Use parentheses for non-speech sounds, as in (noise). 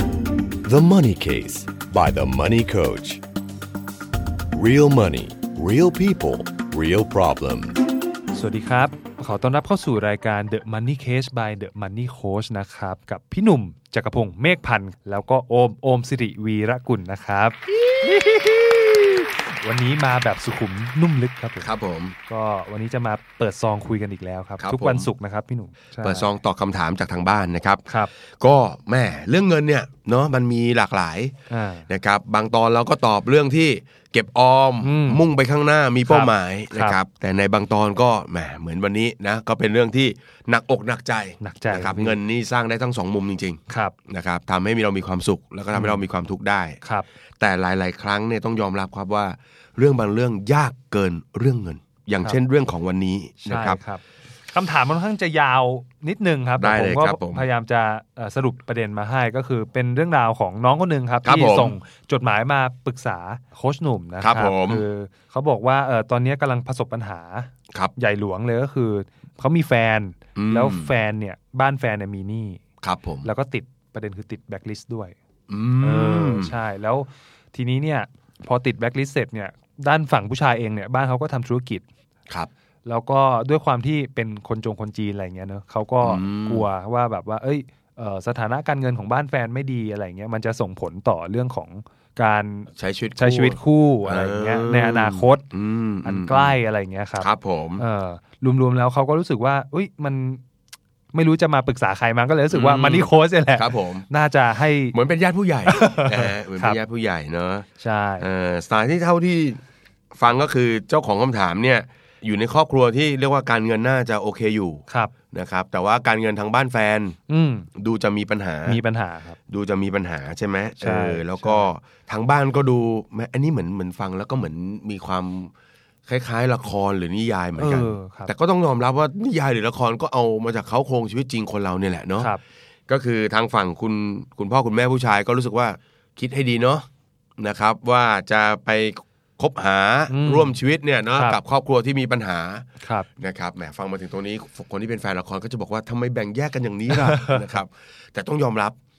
The Money Case by The Money Coach. Real money, real people, real problems. สวัสดีครับ ขอต้อนรับเข้าสู่รายการ The Money Case by The Money Coach นะครับ กับพี่หนุ่มจักรพงศ์เมฆพันธ์ แล้วก็โอม โอมสิริวีระกุลนะครับ วันนี้มาแบบสุขุมนุ่มลึกครับผม ครับผม ก็วันนี้จะมาเปิดซองคุยกันอีกแล้วครับ ครับ ทุก ผม วันศุกร์นะครับพี่หนุ่มใช่ เปิดซองตอบคำถามจากทางบ้านนะครับ ครับ ก็แม่เรื่องเงินเนี่ยเนาะมันมีหลากหลาย อ่า นะครับ บางตอนเราก็ตอบเรื่องที่เก็บออม อืม มุ่งไปข้างหน้ามีเป้าหมาย ครับ นะครับ แต่ในบางตอนก็แหมเหมือนวันนี้นะก็เป็นเรื่องที่หนักอกหนักใจ หนักใจ นะครับ ครับ เงินนี่สร้างได้ทั้งสองมุมจริง ครับ ๆนะครับทำให้มีเรามีความสุข แล้วก็ทำให้เรามีความทุกข์ได้ ครับ แต่หลาย ๆ ครั้งเนี่ยต้องยอมรับครับว่า เรื่องบางเรื่องยากเกินเรื่องเงิน อย่าง ครับ เช่นเรื่องของวันนี้ ใช่ นะค ครับ รับคำถามมันค่อนข้างจะยาวนิดนึงครับ ได้ แต่ผม เลย ก็ ครับผม พยายามจะเอ่อสรุปประเด็นมาให้ก็คือเป็นเรื่องราวของน้องคนหนึ่งครับ ครับ ที่ ผม ส่งจดหมายมาปรึกษาโค้ชหนุ่มนะค ครั รับบ ผม คือเขาบอกว่าเอ่อตอนนี้กำลังประสบปัญหา ครับ ใหญ่หลวงเลยก็คือเขามีแฟน อืม แล้วแฟนเนี่ยบ้านแฟนเนี่ยมีหนี้ ครับผม แล้วก็ติดประเด็นคือติดแบ็คลิสต์ด้วย อื เออ ม ใช่แล้วทีนี้เนี่ยพอติดแบ็คลิสต์เสร็จเนี่ยด้านฝั่งผู้ชายเองเนี่ยบ้านเขาก็ทำธุรกิจ ครับ แล้วก็ด้วยความที่เป็นคนจงคนจีนอะไรเงี้ยเนอะเขาก็ อืม กลัวว่าแบบว่า เอ้ยเอ่อสถานะการเงินของบ้านแฟนไม่ดีอะไรเงี้ยมันจะส่งผลต่อเรื่องของการ ใช้ชีวิตคู่ ใช้ชีวิตคู่อะไรเงี้ยในอนาคต อืม อันใกล้อะไรเงี้ยครับ ครับผม เออรวมๆแล้วเขาก็รู้สึกว่าอุ้ยมันไม่รู้จะมาปรึกษาใครมั้งก็เลยรู้สึกว่ามันนี่โค้ชเนี่ยแหละ ครับผม น่าจะให้ เหมือนเป็นญาติ (laughs) ผู้ใหญ่นะฮะเหมือน ครั เป็ บ นญาติผู้ใหญ่เนอะ ใช่ เออสไตล์ที่เท่าที่ฟังก็คือเจ้าของคำถามเนี่ยอยู่ในครอบครัวที่เรียกว่าการเงินน่าจะโอเคอยู่ ครับ นะครับ แต่ว่าการเงินทางบ้านแฟน อืม ดูจะมีปัญหา มีปัญหาครับ ดูจะมีปัญหาใช่ไหม ใช่ เออแล้วก็ทางบ้านก็ดูแม้อันนี้เหมือนเหมือนฟังแล้วก็เหมือนมีความคล้ายๆ ละครหรือนิยายเหมือนกัน เออครับ แต่ก็ต้องยอมรับว่านิยายหรือละครก็เอามาจากเขาโครงชีวิตจริงคนเราเนี่ยแหละเนาะ ครับ ก็คือทางฝั่งคุณคุณพ่อคุณแม่ผู้ชายก็รู้สึกว่าคิดให้ดีเนาะนะครับ ว่าจะไปคบหา อืม ร่วมชีวิตเนี่ยเนาะ ครับ กับครอบครัวที่มีปัญหา ครับ นะครับแหมฟังมาถึงตรงนี้คนที่เป็นแฟนละครก็จะบอกว่าทำไมแบ่งแยกกันอย่างนี้ (laughs) ล่ะ นะครับ แต่ต้องยอมรับ